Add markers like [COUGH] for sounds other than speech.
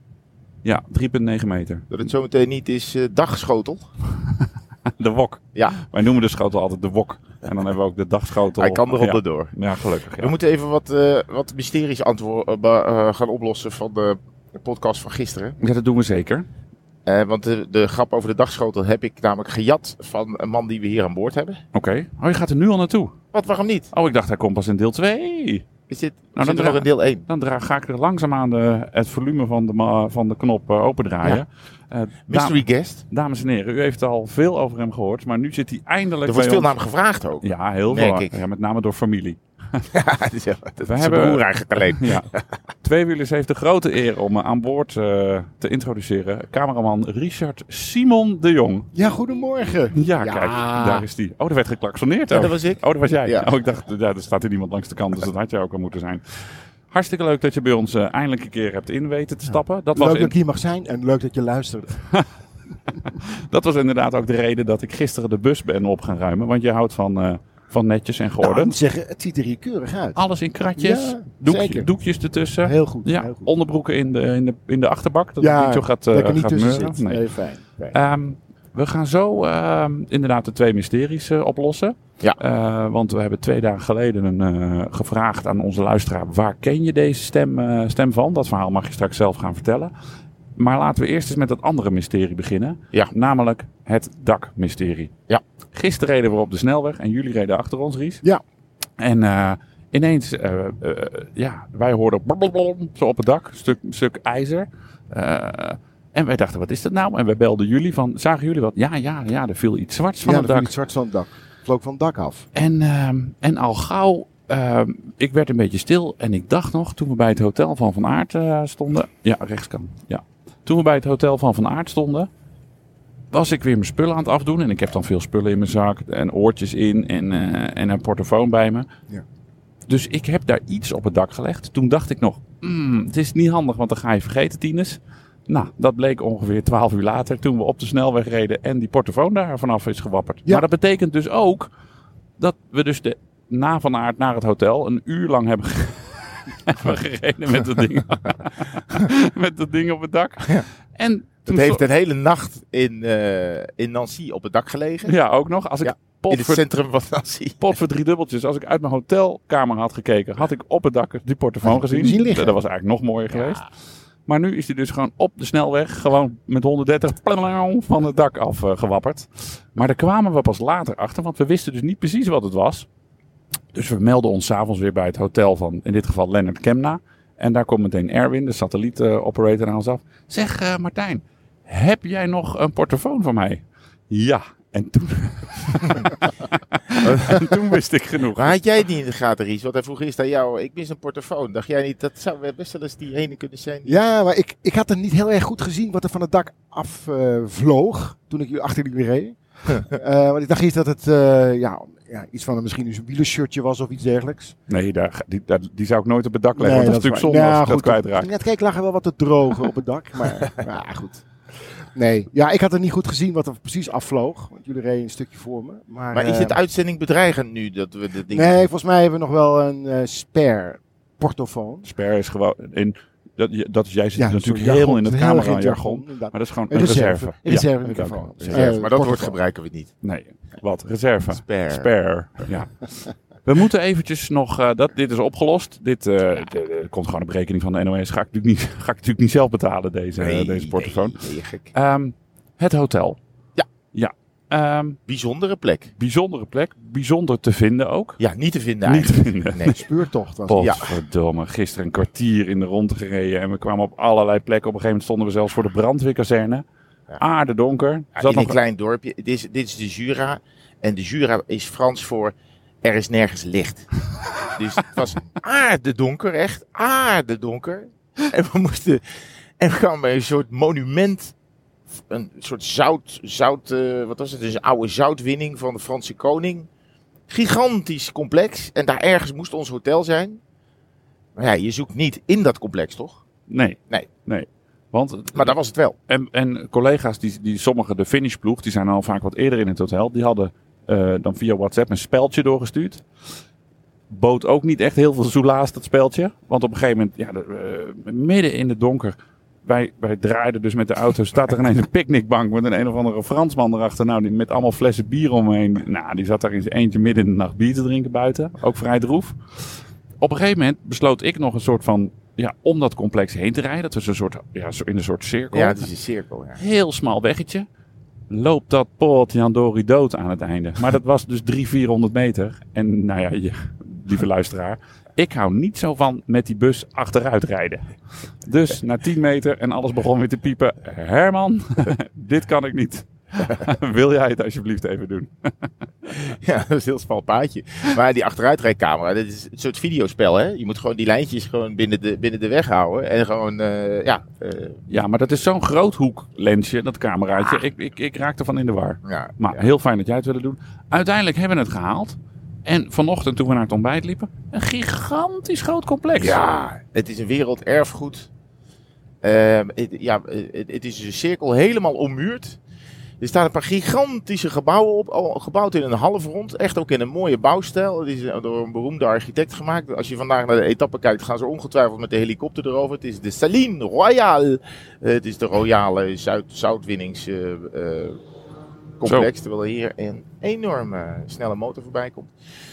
ja, 3,9 meter. Dat het zometeen niet is eh, dagschotel. [LAUGHS] De wok. Ja, Wij noemen de schotel altijd de wok. En dan hebben we ook de dagschotel. hij kan er ja. onderdoor. Ja, gelukkig. We Ja. moeten even wat, eh, wat mysteries antwoord, eh, ba- eh, gaan oplossen van de, de podcast van gisteren. Ja, dat doen we zeker. Eh, want de, de grap over de dagschotel heb ik namelijk gejat van een man die we hier aan boord hebben. Oké. Oh, je gaat er nu al naartoe. Wat, waarom niet? Oh, ik dacht hij komt pas in deel 2. Is dit, dan zit er dra- nog in deel 1? Dan dra- ga ik er langzaam aan de, het volume van de, ma- van de knop eh, opendraaien. Eh, da- Mystery guest. dames en heren, u heeft al veel over hem gehoord, maar nu zit hij eindelijk Er wordt veel bij ons. naar hem gevraagd ook. Ja, heel Merk veel. ik. Ja, met name door [LAUGHS] familie. dat is, dat is hebben- zijn broer eigenlijk alleen. Ja. Tweewielers heeft de grote eer om eh, aan boord eh, te introduceren. Cameraman Richard Simon de Jong. Ja, goedemorgen. Ja, Ja. kijk, daar is die. Oh, er werd geklaksoneerd Ja, ook. dat was ik. Oh, dat was jij. Ja. Oh, ik dacht, ja, er staat hier niemand langs de kant, dus dat had jij ook al moeten zijn. Hartstikke leuk dat je bij ons eh, eindelijk een keer hebt in weten te stappen. Dat was leuk in- dat ik hier mag zijn en leuk dat je luistert. Dat was inderdaad ook de reden dat ik gisteren de bus ben op gaan ruimen. Want je houdt van, eh, van netjes en Nou, ik moet geordend. zeggen, het ziet er hier keurig uit. Alles in kratjes, Ja, doekje- zeker. doekjes ertussen. Heel goed. Ah, ja, heel goed. onderbroeken in de, in, de, in de achterbak. Dat Ja, het niet zo gaat, eh, dat ik er niet gaat tussen meuren. zit. Nee. Nee, fijn. fijn. Ehm, we gaan zo ehm, inderdaad de twee mysteries eh, oplossen. Ja. Eh, want we hebben twee dagen geleden een, eh, gevraagd aan onze luisteraar... waar ken je deze stem, eh, stem van? Dat verhaal mag je straks zelf gaan vertellen. Maar laten we eerst eens met dat andere mysterie beginnen. Ja. Namelijk het dakmysterie. Ja. Gisteren reden we op de snelweg en jullie reden achter ons, Ries. Ja. En eh, ineens, eh, eh, ja, wij hoorden blablabla, zo op het dak, stuk, stuk ijzer. Eh, en wij dachten, wat is dat nou? En wij belden jullie van, zagen jullie wat? Ja, ja, ja, er viel iets zwarts van ja, het dan dak. viel iets zwart van het dak. Vloog van het dak af. En, ehm, en al gauw, ehm, ik werd een beetje stil. En ik dacht nog, toen we bij het hotel van Van Aert eh, stonden. Ja, rechtskant. Ja. Toen we bij het hotel van Van Aert stonden. was ik weer mijn spullen aan het afdoen. En ik heb dan veel spullen in mijn zak. En oortjes in en, eh, en een portofoon bij me. Ja. Dus ik heb daar iets op het dak gelegd. Toen dacht ik nog, "Mm, het is niet handig, want dan ga je vergeten, Tines. Nou, dat bleek ongeveer 12 uur later toen we op de snelweg reden en die portofoon daar vanaf is gewapperd. Ja. Maar dat betekent dus ook dat we dus de na van aard naar het hotel een uur lang hebben, ge- [LAUGHS] hebben gereden met dat ding, [LAUGHS] met dat ding op het dak. En Het toen heeft sto- een hele nacht in, eh, in Nancy op het dak gelegen. ja, ook nog, als ik Ja, pot in het voor centrum van Nancy. pot voor drie dubbeltjes. Als ik uit mijn hotelkamer had gekeken, had ik op het dak die portofoon Had je gezien. hem zien liggen. Dat was eigenlijk nog mooier geweest. Maar nu is die dus gewoon op de snelweg, gewoon met 130 plauw van het dak af eh, gewapperd. Maar daar kwamen we pas later achter, want we wisten dus niet precies wat het was. Dus we melden ons s'avonds weer bij het hotel van, in dit geval Lennart Kemna. En daar komt meteen Erwin, de satellietoperator, aan ons af. Zeg eh, Martijn, heb jij nog een portofoon van mij? Ja. En toen, [LAUGHS] en toen wist ik genoeg. Maar had jij die in de gaten, Ries? Want hij vroeg eerst aan jou, ik mis een portofoon. Dacht jij niet, dat zou best wel eens die ene kunnen zijn? die- Ja, maar ik, ik had er niet heel erg goed gezien wat er van het dak af eh, vloog toen ik jullie achter jullie [LAUGHS] reed. Eh, want ik dacht eerst dat het eh, ja, ja, iets van een, misschien eens een wielershirtje was of iets dergelijks. Nee, daar, ga- die, daar- die zou ik nooit op het dak leggen. want dat is natuurlijk zonde Ja, als ik goed, dat kwijtraak. Toen ik net keek lag er wel wat te drogen op het dak, maar ja, goed. Nee, ja, ik had er niet goed gezien wat er precies afvloog. Want jullie reden een stukje voor me. Maar, Maar is eh, het uitzending bedreigend nu dat we dit ding... Nee, volgens mij hebben we nog wel een eh, spare portofoon. Sper is gewoon... In, dat, je- dat, is- jij zit dat is natuurlijk zo'n heel jargon, in het heel erg in camera jargon. inderdaad. Maar dat is gewoon een Een reserve. reserve. Een reserve Ja, microfoon. oké, Eh, oké. Reserve, maar dat woord portofoon. gebruiken we niet. Nee, wat? Reserve. Spare. Spare, [LAUGHS] ja. We moeten eventjes nog... eh, dat, dit is opgelost. Dit eh, d- eh, komt gewoon op rekening van de NOS. Ga ik natuurlijk niet, [LAUGHS] ga ik natuurlijk niet zelf betalen, deze, eh, Nee, deze portofoon. nee, nee, gek. Ehm, het hotel. Ja. Ja. Ehm, Bijzondere plek. bijzondere plek. Bijzonder te vinden ook. Ja, niet te vinden niet te eigenlijk. vinden. Nee. Speurtocht was het. Potverdomme, gisteren een kwartier in de rond gereden en we kwamen op allerlei plekken. Op een gegeven moment stonden we zelfs voor de brandweerkazerne. Ja. Aardedonker. Ja, Zat in een nog- klein dorpje. Dit is, dit is de Jura. En de Jura is Frans voor er is nergens [LAUGHS] licht. dus het was aardedonker, echt aardedonker. En we moesten. En we kwamen bij een soort monument. Een soort zout. zout eh, wat was het? Dus een oude zoutwinning van de Franse koning. Gigantisch complex. En daar ergens moest ons hotel zijn. Maar ja, je zoekt niet in dat complex, toch? Nee. Nee. Nee. Want, Maar daar was het wel. en, en collega's, die, die sommigen, de finishploeg, die zijn al vaak wat eerder in het hotel. Die hadden eh, dan via WhatsApp een speltje doorgestuurd. Bood ook niet echt heel veel soelaas, dat speltje. Want op een gegeven moment, ja, de- eh, midden in het donker, wij, wij draaiden dus met de auto. Staat er ineens een picknickbank met een een of andere Fransman erachter. Nou, die met allemaal flessen bier omheen. Nou, die zat daar in zijn eentje midden in de nacht bier te drinken buiten. Ook vrij droef. Op een gegeven moment besloot ik nog een soort van. Ja, om dat complex heen te rijden. Dat was een soort, ja, zo in een soort cirkel. Ja, het is een cirkel. Ja. Heel smal weggetje. Loopt dat pot Jan Dori dood aan het einde. Maar dat was dus 300, 400 meter. En nou ja, je, lieve luisteraar. Ik hou niet zo van met die bus achteruit rijden. Dus na 10 meter en alles begon weer te piepen. Herman, [LAUGHS] dit kan ik niet. [LAUGHS] Wil jij het alsjeblieft even doen? [LAUGHS] Ja, dat is een heel smal paadje. Maar die achteruitrijcamera, dat is een soort videospel, hè? Je moet gewoon die lijntjes gewoon binnen de, binnen de weg houden. En gewoon, eh, ja, eh, Ja, maar dat is zo'n groothoeklensje, dat cameraatje. Ik, ik, ik raakte van in de war. ja. Maar heel fijn dat jij het wilde doen. Uiteindelijk hebben we het gehaald. En vanochtend toen we naar het ontbijt liepen, een gigantisch groot complex. Ja, het is een werelderfgoed. Ehm, het, ja, het, het is een cirkel helemaal ommuurd. Er staan een paar gigantische gebouwen op, al gebouwd in een half rond. Echt ook in een mooie bouwstijl. Het is door een beroemde architect gemaakt. Als je vandaag naar de etappe kijkt, gaan ze ongetwijfeld met de helikopter erover. Het is de Saline Royale. Eh, het is de royale zuid, zoutwinningscomplex. terwijl er hier een enorme snelle motor voorbij komt.